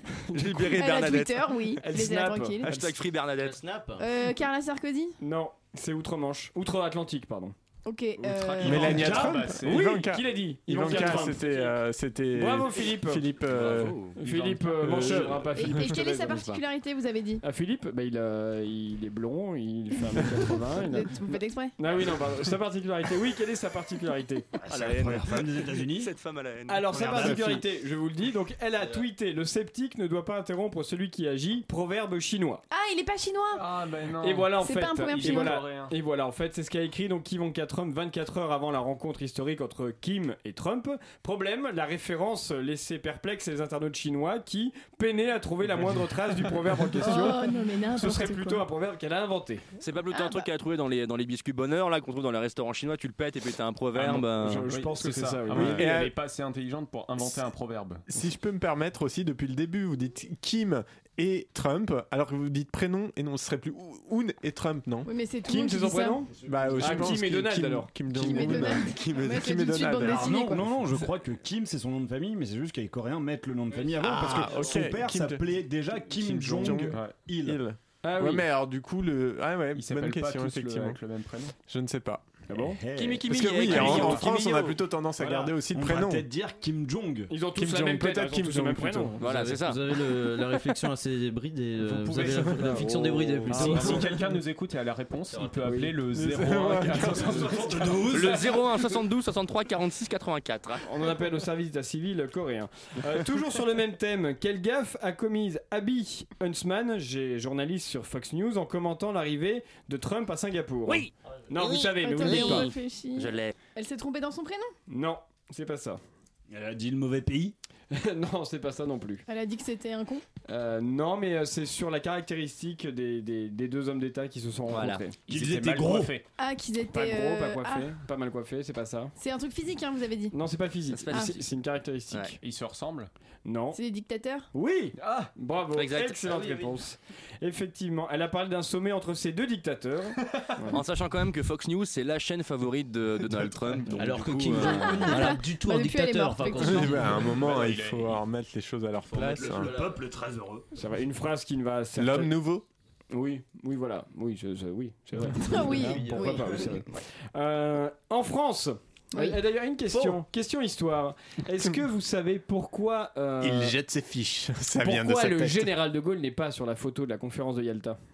Libéré Elle a Bernadette. Twitter, oui. Elle Laissez-la snap. tranquille. Hashtag Free Bernadette. Snap. Euh, Carla Sarkozy Non, c'est Outre-Manche. Outre-Atlantique, pardon. Ok. euh, Mélania Ivanka, Trump bah, c'est- Oui, Ivanka. qui l'a dit Ivanka Ivanka, Trump. c'était. euh, c'était- Bravo, Philippe. Philippe. euh, Philippe euh, Manchevre, hein, pas Et, Philippe. et quelle est sa Manchevre, n'est-ce pas. particularité, vous avez dit Ah, Philippe, bah, il, a- il est blond, il fait 1m80. il a- Vous faites exprès Ah oui, non, pardon. Sa particularité. Oui, quelle est sa particularité À la haine. Cette femme à la haine. Alors, sa particularité, je vous le dis, donc elle a tweeté Le sceptique ne doit pas interrompre celui qui agit, proverbe chinois. Ah, il est pas chinois Et voilà en C'est fait. pas un proverbe et, chinois. voilà, et voilà en fait, c'est ce qu'a écrit donc Kim Wonka Trump 24 heures avant la rencontre historique entre Kim et Trump. Problème, la référence laissait perplexe les internautes chinois qui peinaient à trouver la moindre trace du proverbe en question. Oh non, mais n'importe ce serait quoi. plutôt un proverbe qu'elle a inventé. C'est pas plutôt un truc qu'elle a trouvé dans les, dans les biscuits bonheur là qu'on trouve dans les restaurants chinois, tu le pètes et puis t'as un proverbe. Ah, euh, je- je- Oui, pense que c'est ça, oui. À mon Oui, avis, Ah, et euh, elle à- n'est pas assez intelligente pour inventer un proverbe. Si je peux me permettre aussi, depuis le début, vous dites Kim et Trump, alors que vous dites prénom, et non, ce serait plus Un et Trump, non Oui, mais c'est tout. le Kim, monde c'est qui son dit ça. prénom Bah, euh, je Ah, pense Kim et que- Donald, Kim- alors. Kim Kim et Jong-un. Donald. Kim Ouais, et- c'est Kim tout et de suite Donald. bande alors. dessinée. non, quoi. non, non, je crois que Kim, c'est son nom de famille, mais c'est juste que les Coréens mettent le nom de famille avant Ah, parce que ok. son père Kim- s'appelait déjà Kim, Jong-il. Jong-il. Ah Ouais, oui. mais alors du coup, le. Ah ouais, Ils bonne s'appellent pas question, tous le, effectivement. avec le même prénom. Je ne sais pas. Ah bon Eh, Kimi Kimi Parce que oui, eh, en, Kimi, en Kimi, France, on Kimi, a oh. plutôt tendance à Voilà. garder aussi le On prénom. va peut-être dire Kim Jong. Ils ont tous Kim la Jong, même tête, peut-être ils ont Kim tous le Jong même plutôt. prénom. Voilà, c'est ça. Vous avez le- la réflexion assez bridée. euh, Vous, pouvez- avez la, la fiction Oh. débridée Ah, plutôt. si quelqu'un nous écoute et a la réponse, il peut appeler le zéro 01 472. Le 01 72 63 46 84. On en appelle au service d'état civil coréen. Euh, toujours sur le même thème, quelle gaffe a commise Abby Huntsman, j'ai journaliste sur Fox News, en commentant l'arrivée de Trump à Singapour Oui. Non, vous Oui. savez, mais vous ne Attendez, dites on pas. réfléchit. Je l'ai. Elle s'est trompée dans son prénom Non, c'est pas ça. Elle a dit le mauvais pays. non, c'est pas ça non plus. Elle a dit que c'était un con Euh, non, mais euh, c'est sur la caractéristique des, des- des deux hommes d'État qui se sont Voilà. rencontrés. Qu'ils Ils étaient étaient mal gros. coiffés. Ah, qu'ils étaient. Pas gros, pas euh, coiffés, ah, pas mal coiffés, c'est pas ça. c'est un truc physique, hein, vous avez dit. Non, c'est pas physique. pas C'est physique. c'est une caractéristique. Ils se ressemblent Non. C'est des dictateurs Oui Ah Bravo, Exact. excellente Ah oui, oui. réponse. Effectivement, elle a parlé d'un sommet entre ces deux dictateurs. En sachant quand même que Fox News, c'est la chaîne favorite de, de Donald Trump. donc Alors du que coup, Kim euh, Jong-un n'est voilà. pas du tout Bah, un depuis, elle est dictateur, morte, enfin, qu'on se- Oui, bah, à un moment, Bah, il il a- faut remettre les choses à leur place. hein. peuple très heureux. Ça va, une phrase qui ne va. L'homme nouveau Oui, oui, voilà. Oui, je- je- oui c'est vrai. Oui, Hein, Pourquoi oui. pas oui, c'est vrai. Euh, En France. Oui. Et D'ailleurs, une question, question histoire. Est-ce que vous savez pourquoi euh, Il jette ses fiches. Ça pourquoi vient de sa le tête. général de Gaulle n'est pas sur la photo de la conférence de Yalta